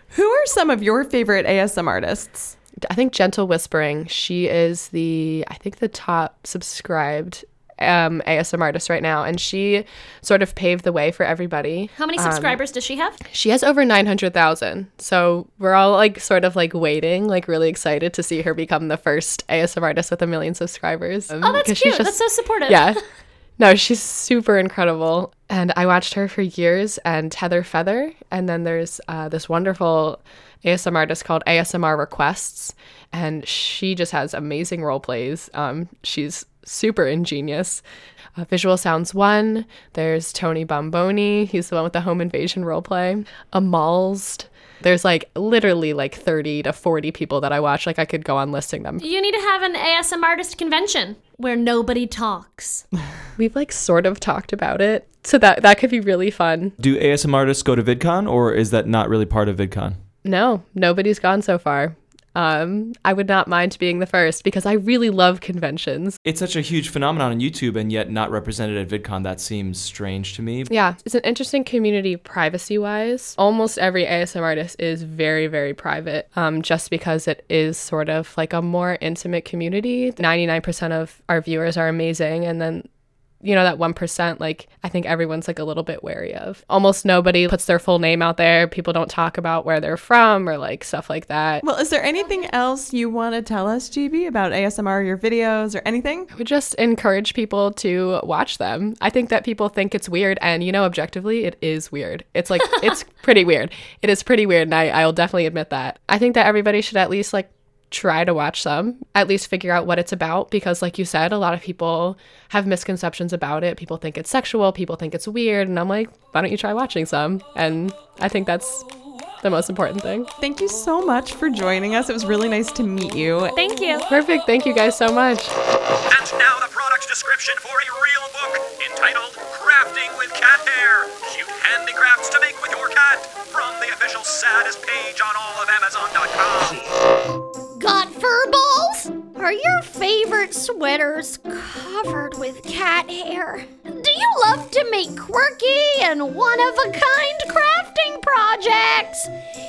Who are some of your favorite ASM artists? I think Gentle Whispering, she is the I think the top subscribed um ASM artist right now and she sort of paved the way for everybody. How many subscribers does she have? She has over 900,000. So we're all like sort of like waiting, like really excited to see her become the first ASM artist with a million subscribers. Um, Oh, that's 'cause she's cute. that's so supportive. yeah. No, she's super incredible. And I watched her for years and Heather Feather. And then there's uh, this wonderful ASMR artist called ASMR Requests. And she just has amazing role plays. Um, she's super ingenious. Uh, Visual Sounds One. There's Tony Bomboni. He's the one with the home invasion role play. Amalzed. There's like literally like 30 to 40 people that I watch. Like I could go on listing them. You need to have an ASM artist convention where nobody talks. We've like sort of talked about it. So that that could be really fun. Do ASM artists go to VidCon or is that not really part of VidCon? No, nobody's gone so far. Um, I would not mind being the first because I really love conventions. It's such a huge phenomenon on YouTube and yet not represented at VidCon. That seems strange to me. Yeah, it's an interesting community privacy wise. Almost every ASM artist is very, very private um, just because it is sort of like a more intimate community. 99% of our viewers are amazing. And then, you know, that 1%, like, I think everyone's like a little bit wary of. Almost nobody puts their full name out there. People don't talk about where they're from or like stuff like that. Well, is there anything else you want to tell us, GB, about ASMR, your videos, or anything? would just encourage people to watch them. I think that people think it's weird, and you know, objectively, it is weird. It's like, it's pretty weird. It is pretty weird, and I, I'll definitely admit that. I think that everybody should at least like try to watch them, at least figure out what it's about, because, like you said, a lot of people have misconceptions about it. People think it's sexual, people think it's weird, and I'm like, why don't you try watching some? And I think that's the most important thing. Thank you so much for joining us. It was really nice to meet you. Thank you. Perfect. Thank you guys so much. And now the product description for a real book entitled Crafting with Cat Hair Cute Handicrafts to Make with Your Cat from the official saddest page on all of Amazon.com. God furballs? Are your favorite sweaters covered with cat hair? Do you love to make quirky and one of a kind crafting projects?